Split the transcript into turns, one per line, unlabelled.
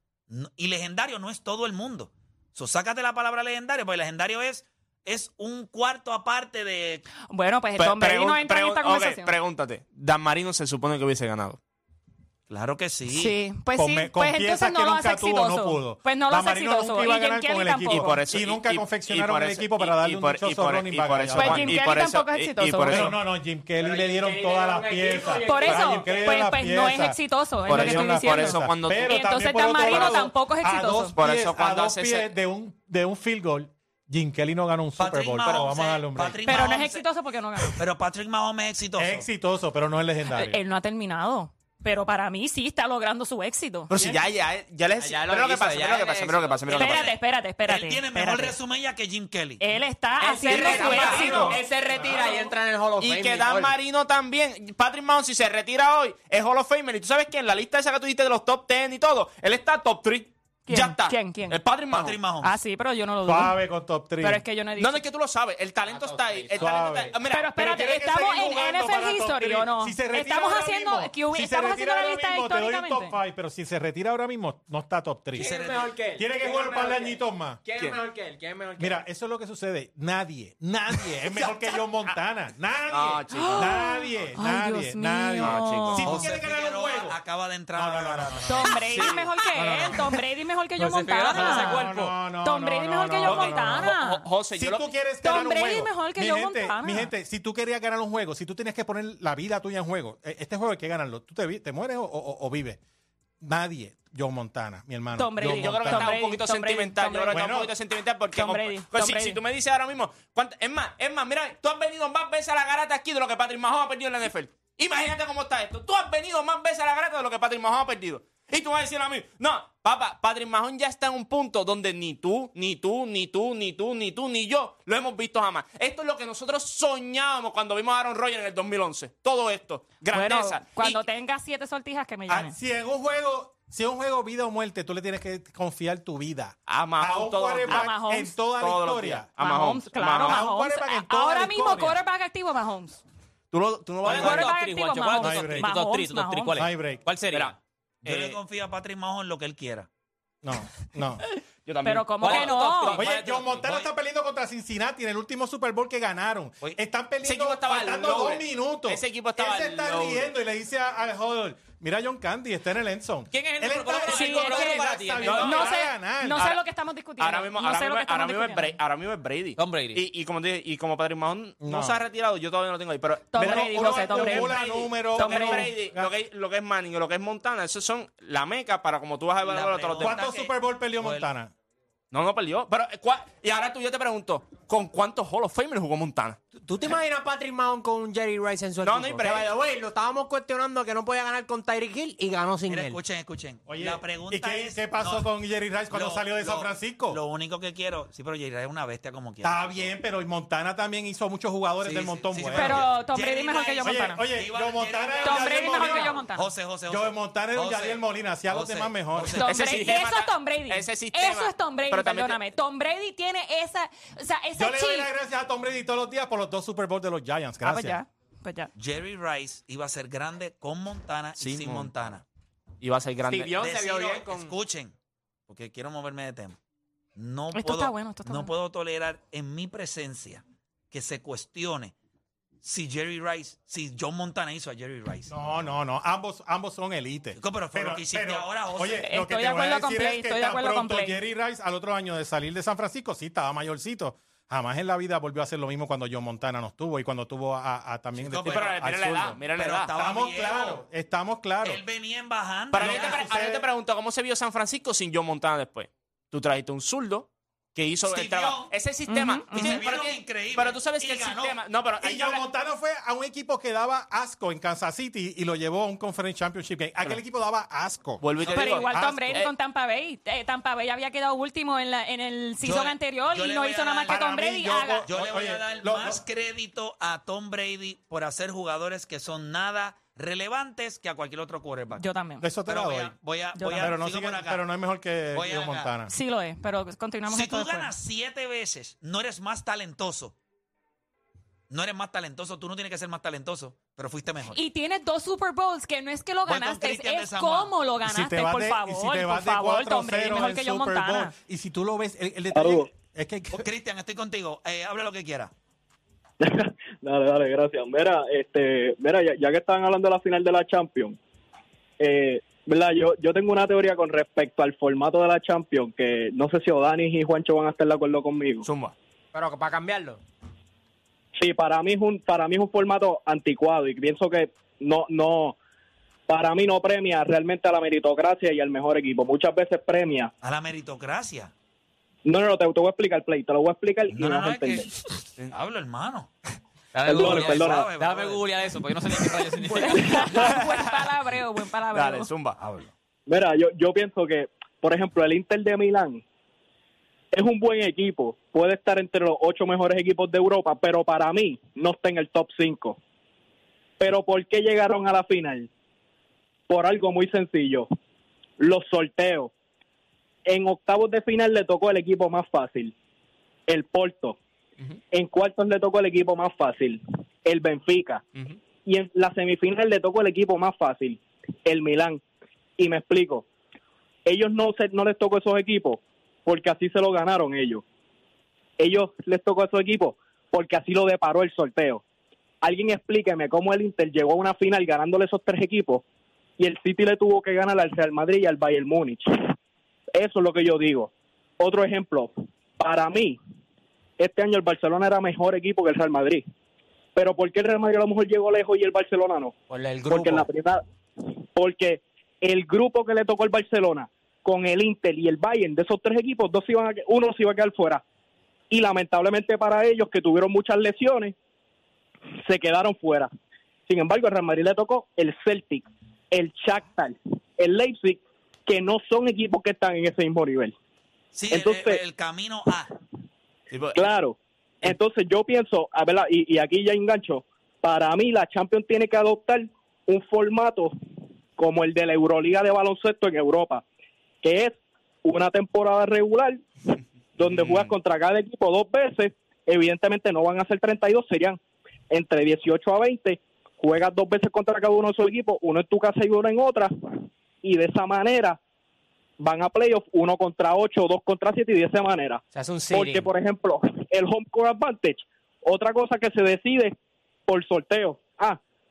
No- y legendario no es todo el mundo. So, sácate la palabra legendario, porque legendario es es un cuarto aparte de.
Bueno, pues
Pe-
Tom Brady no
pregun-
entra en esta
pregun- ok,
conversación.
pregúntate. Dan Marino se supone que hubiese ganado.
Claro que sí.
Sí, pues
Con-
sí,
me- con
pues
piezas
entonces no
que
lo hace
nunca tuvo, no
exitoso.
pudo.
Pues no lo hace
Lamarino
exitoso.
nunca
Y
iba a
Jim
ganar con
Kelly
el equipo.
tampoco.
Y por eso.
Y nunca confeccionaron el equipo para darle un dichoso running
y
back
por
allá
eso,
Pues
abajo.
Juan-
Jim
y
Kelly
por eso-
tampoco es
y- y
exitoso.
por
Pero
eso-
Pero no, no, Jim Kelly
Pero
le
Jim
dieron
Kelly
todas
le
las
dieron un equipo
piezas.
y el
Por
A
eso,
Jim Kelly le
pues,
dieron
pues
las
no es
piezas.
exitoso, es
Por
lo que
eso-
estoy
por
diciendo.
eso cuando-
Pero
Y entonces
también por
Dan
otro
Marino
lado,
tampoco es
a
exitoso.
dos
Por
pies-
eso cuando
a dos
hace
pies
ese-
de un, de un field goal, Jim Kelly no ganó un Super
Patrick
Bowl.
Mahomes,
pero vamos a darle un break.
Patrick
Pero no es
Mahomes-
exitoso porque no gana.
Pero Patrick Mahomes es exitoso.
Es exitoso, pero no es legendario.
Él no ha terminado. Pero para mí sí está logrando su éxito.
Pero si ya, ya, ya les.
Ya lo
mira lo que
hizo,
pasa,
ya
mira lo que
era
pasa, mira lo que pasa, mira lo que pasa.
Espérate, espérate, espérate.
Él tiene mejor
espérate. Eh,
resumen ya que Jim Kelly.
Él está haciendo
tiene
su
resumen.
éxito.
Él
se retira
y entra en el Hall of Fame,
Y que Dan
mejor.
Marino también. Patrick Mahomes, si se retira hoy, es Hall of Famer. Y tú sabes que en la lista esa que tú dijiste de los top 10 y todo, él está top 3.
¿Quién?
Ya está.
¿Quién? ¿Quién?
El Patrick Mahomes.
Patrick Mahomes.
Ah, sí, pero yo no lo dudo.
Suave con top 3.
Pero es que yo no he dicho.
No, no, es que tú lo sabes. El talento está ahí. El
Suave.
talento está ahí. Ah, Mira,
pero espérate,
tiene que
estamos
seguir
en
jugando para
NFL
top
History
three.
o no.
Si se retira
estamos
ahora
haciendo,
mismo,
que hubi-
si se
estamos
retira
haciendo la
ahora
lista
mismo, te doy un
históricamente.
top 5, pero si se retira ahora mismo, no está top 3.
Se-
que él?
Tiene que jugar un par de añitos más.
¿Quién
¿Quién?
mejor que él? ¿Quién es mejor
Mira, eso es lo que sucede. Nadie, nadie es mejor que John Montana. Nadie,
No, chico.
nadie,
Ah. Ay,
nadie,
Dios
nadie. Ah,
mío.
No, chicos.
Si tú
José
quieres ganar un
Figueroa
juego.
Acaba de entrar.
No, no, no, no, no.
Tom Brady mejor que él. Tom Brady mejor
Pues
que yo
José Figueroa
Montana.
tiene ese cuerpo.
No, no,
Tom
no,
Brady
no,
mejor que
no,
Joe
no, no,
Montana.
Jo- jo- José,
Si
yo lo-
tú quieres
Tom
ganar un
Brady
juego,
mejor que
mi
Joe
gente,
Montana.
mi gente, si tú querías ganar un juego, si tú tenías que poner la vida tuya en juego, eh, este juego hay que ganarlo. Tú te, vi- te mueres o, o- o vives. Nadie, John Montana, mi hermano.
Tom Brady.
Joe
Yo creo que
Montana.
está un
Brady,
poquito
Tom Brady,
sentimental.
Tom
Yo creo que está
Brady.
un poquito sentimental porque.
Tom
compa-
Brady,
pues
Tom
si,
Brady.
si tú me dices ahora mismo. ¿cuánto- Es más, es más, mira, tú has venido más veces a la garata aquí de lo que Patrick Mahomes ha perdido en la NFL. Imagínate cómo está esto. Tú has venido más veces a la garata de lo que Patrick Mahomes ha perdido. Y tú vas a decir a mí, no, papá, Patrick Mahomes ya está en un punto donde ni tú, ni tú, ni tú, ni tú, ni tú, ni yo lo hemos visto jamás. Esto es lo que nosotros soñábamos cuando vimos a Aaron Rodgers en el 2011. Todo esto,
Bueno,
grandeza.
cuando
Y-
tenga siete sortijas que me
Ah,
llamen.
si en un juego, si en un juego vida o muerte, tú le tienes que confiar tu vida.
A Mahomes,
a un
todo-
quarterback
a Mahomes.
en toda la
Todos los
historia.
días. A Mahomes,
claro,
a
Mahomes.
Mahomes.
Un quarterback en toda la
Ahora mismo,
historia.
quarterback activo, Mahomes.
Tú, lo- tú no vas a
Quarterback
¿Cuál es tu
activo,
top 3, Juancho? ¿Cuál
Mahomes. No
es tu top
hay
3?
break.
Tu top 3, tu top 3, ¿cuál
No hay
es?
break.
¿Cuál sería?
Mira,
Yo le
eh,
confío a Patrick Mahomes lo que él quiera.
No, no.
Yo también.
Pero ¿cómo
¿Cuál
que
es tu top
no?
three?
Oye, John Montana
Voy-
está peleando contra Cincinnati en el último Super Bowl que ganaron.
Oye,
Están
ese
peleando
equipo estaba
faltando
al
dos
loaded.
minutos.
Ese equipo estaba
Él se está
al loaded.
riendo y le dice a- al Hodor, mira John Candy, está en el Enson.
¿Quién es el
Él
número-
está-
cómo-
él
Sí,
corre
es que-
para- sabiendo
No,
que va a
sé,
ganar. Ah,
no sé
Ahora-
lo que estamos discutiendo.
Ahora mismo,
no
ahora,
sé lo
mismo,
que estamos
ahora mismo es
discutiendo.
Brady, ahora mismo es Brady.
Tom Brady.
Y, y como te dije, y como Patrick Mahomes no,
No.
se ha retirado, yo todavía no lo tengo ahí. Pero
Tom
pero
Brady,
uno
José, Tom Brady.
acumula números,
Tom
uno-
Brady.
lo, que, lo que es Manning y lo que es Montana, esos son la meca para como tú vas a evaluar a todos los demás.
pregunta-
¿Cuántos
que-
Super Bowl peleó
Joel.
Montana?
No, no perdió. Pero, eh, ¿cuál- y ahora tú yo te pregunto, ¿con cuántos Hall of Famer jugó Montana?
¿Tú te imaginas a Patrick Mahomes con un Jerry Rice en
No,
su equipo?
no hay
Que,
break.
by the way, lo estábamos cuestionando que no podía ganar con Tyreek Hill y ganó sin
Mira,
él.
escuchen, escuchen.
Oye,
la pregunta
¿y qué,
es-
qué pasó
no,
con Jerry Rice cuando
lo-
salió de San
lo-
Francisco?
Lo único que quiero. Sí, pero Jerry Rice es una bestia como quiera.
Está bien, pero Montana también hizo muchos jugadores
Sí,
del
sí,
montón
sí,
buenos.
Pero Tom
Jerry
Brady mejor que yo
Rice-
Oye,
Montana.
oye,
Iba-
Joe Montana
Jerry-
era
Tom
un
Brady
Yadier
mejor que
Molina.
yo Montana.
José, José, José.
Joe Montana era un
José,
Yadier Molina, hacía los demás mejores.
José.
Tom
Ese
Brady,
sistema-
eso es Tom Brady.
ese sistema-
eso es Tom Brady,
Pero también-
perdóname. Tom Brady tiene esa, o sea, ese
Yo le doy
chip.
las gracias a Tom Brady todos los días por los dos Super Bowls de los Giants.
Ah, pues
Gracias.
ya, pues ya.
Jerry Rice iba a ser grande con Montana y
Sin
sin Montana.
Y va a ser grande.
Steve Young se vio
Decido-
bien con...
Escuchen, porque quiero moverme de tema. No
Esto
puedo,
está bueno, esto está
no
bueno.
puedo tolerar en mi presencia que se cuestione si Jerry Rice, si John Montana hizo a Jerry Rice.
No, no, no. Ambos, ambos son elite.
Chico, pero fue lo que hiciste ahora, José.
Oye, lo que
Estoy de
te voy
acuerdo
a
con
decir
Play,
es que
estoy de
tan
acuerdo con
pronto
Play.
Jerry Rice al otro año de salir de San Francisco, sí, estaba mayorcito. Jamás en la vida volvió a hacer lo mismo cuando John Montana no estuvo y cuando tuvo a, a- a también...
Chico,
de-
Sí, pero
al
mira la edad,
zurdo.
mira la
Pero
edad.
estaba-
Estamos
viejo.
claros, estamos claros.
Él venía en bajando.
Para
¿no?
mí te, pre- ahora yo te pregunto, ¿cómo se vio San Francisco sin John Montana después? Tú trajiste un zurdo que hizo
Steve
el trabajo.
Young.
Ese sistema.
Ujú,
tú
ujú.
tienes-
Se vieron
pero, que-
increíble.
pero tú sabes
Y
que el
ganó.
sistema. No, pero ahí
Y John
habla-
Montana fue a un equipo que daba asco en Kansas City y lo llevó a un Conference Championship Game. Aquel equipo daba asco.
Vuelvo y te
Pero
digo, ah,
igual
asco.
Tom Brady con Tampa Bay. Eh, Tampa Bay había quedado último en, la, en el season
le-
anterior
yo
y
le
no
voy a
hizo nada más
dar-
que
Para
Tom
mí,
Brady.
yo-
haga.
Yo le voy a
Oye,
dar
lo-
más
lo-
crédito a Tom Brady por hacer jugadores que son nada relevantes que a cualquier otro quarterback.
Yo también.
De eso te
pero
la
voy
doy.
a, voy a,
Yo
voy a-
pero, no
sigo
sigue-
por acá.
pero no es mejor que
Voy
Joe
acá.
Montana.
Sí lo es, pero continuamos
Si
esto
tú
después.
ganas siete veces, no eres más talentoso. No eres más talentoso, tú no tienes que ser más talentoso, pero fuiste mejor.
Y tienes dos Super Bowls que no es que lo
Voy con
ganaste, es-
Christian de
es
San Juan.
cómo lo
Y
ganaste,
te vas
por
de- y
favor,
si te
por
vas de
favor,
4-0
Tom Brady mejor
en
que yo
Super Bowl,
Montana.
Y si tú lo ves, el, el
Saludos.
detalle, Es que hay
Oh,
que-
Cristian, estoy contigo. Eh, habla lo que quiera.
Dale, dale, gracias. Mira, este, mira, ya, ya que estaban hablando de la final de la Champions, eh, ¿verdad? Yo, yo tengo una teoría con respecto al formato de la Champions, que no sé si Odanis y Juancho van a estar de acuerdo conmigo.
Zumba.
Pero para cambiarlo.
Sí, para mí es un, para mí es un formato anticuado y pienso que no, no, para mí no premia realmente a la meritocracia y al mejor equipo. Muchas veces premia.
A la meritocracia.
No, no, no, te, te voy a explicar, Play, te lo voy a explicar y
No, no,
vas
no,
a
es que.
entender.
Habla, hermano.
Dame
Perdona,
googlear
perdona.
eso. Dame googlear eso, porque yo no sé ni qué rayo significa.
Pues,
buen palabreo, buen palabreo.
Dale, zumba.
Mira, yo, yo pienso que, por ejemplo, el Inter de Milán es un buen equipo, puede estar entre los ocho mejores equipos de Europa, pero para mí no está en el top 5. Pero ¿por qué llegaron a la final? Por algo muy sencillo, los sorteos. En octavos de final le tocó el equipo más fácil, el Porto. En cuartos le tocó el equipo más fácil, el Benfica
Ujú.
y en la semifinal le tocó el equipo más fácil, el Milán. Y me explico, ellos no, se, no les tocó esos equipos porque así se lo ganaron ellos. Ellos les tocó esos equipos porque así lo deparó el sorteo. Alguien explíqueme cómo el Inter llegó a una final ganándole esos tres equipos y el City le tuvo que ganar al Real Madrid y al Bayern Múnich. Eso es lo que yo digo. Otro ejemplo, para mí, este año el Barcelona era mejor equipo que el Real Madrid. Pero ¿por qué el Real Madrid a lo mejor llegó lejos y el Barcelona no?
Por el
Porque en la primera, porque el grupo que le tocó el Barcelona con el Inter y el Bayern, de esos tres equipos, dos se iban a que- uno se iba a quedar fuera. Y lamentablemente para ellos, que tuvieron muchas lesiones, se quedaron fuera. Sin embargo, el Real Madrid le tocó el Celtic, el Shakhtar, el Leipzig, que no son equipos que están en ese mismo nivel.
Sí, el-
Entonces-
el, el camino A.
eh, pues,
Claro. Entonces yo pienso, a ver, y, y aquí ya engancho, para mí la Champions tiene que adoptar un formato como el de la Euroliga de baloncesto en Europa, que es una temporada regular donde juegas contra cada equipo dos veces, evidentemente no van a ser 32, serían entre 18 a 20, juegas dos veces contra cada uno de esos equipos, uno en tu casa y uno en otra, y de esa manera van a playoff uno contra 8, dos contra 7 y de esa manera.
Se hace un
Porque,
seeding.
por ejemplo, el home court advantage, otra cosa que se decide por sorteo. Ah,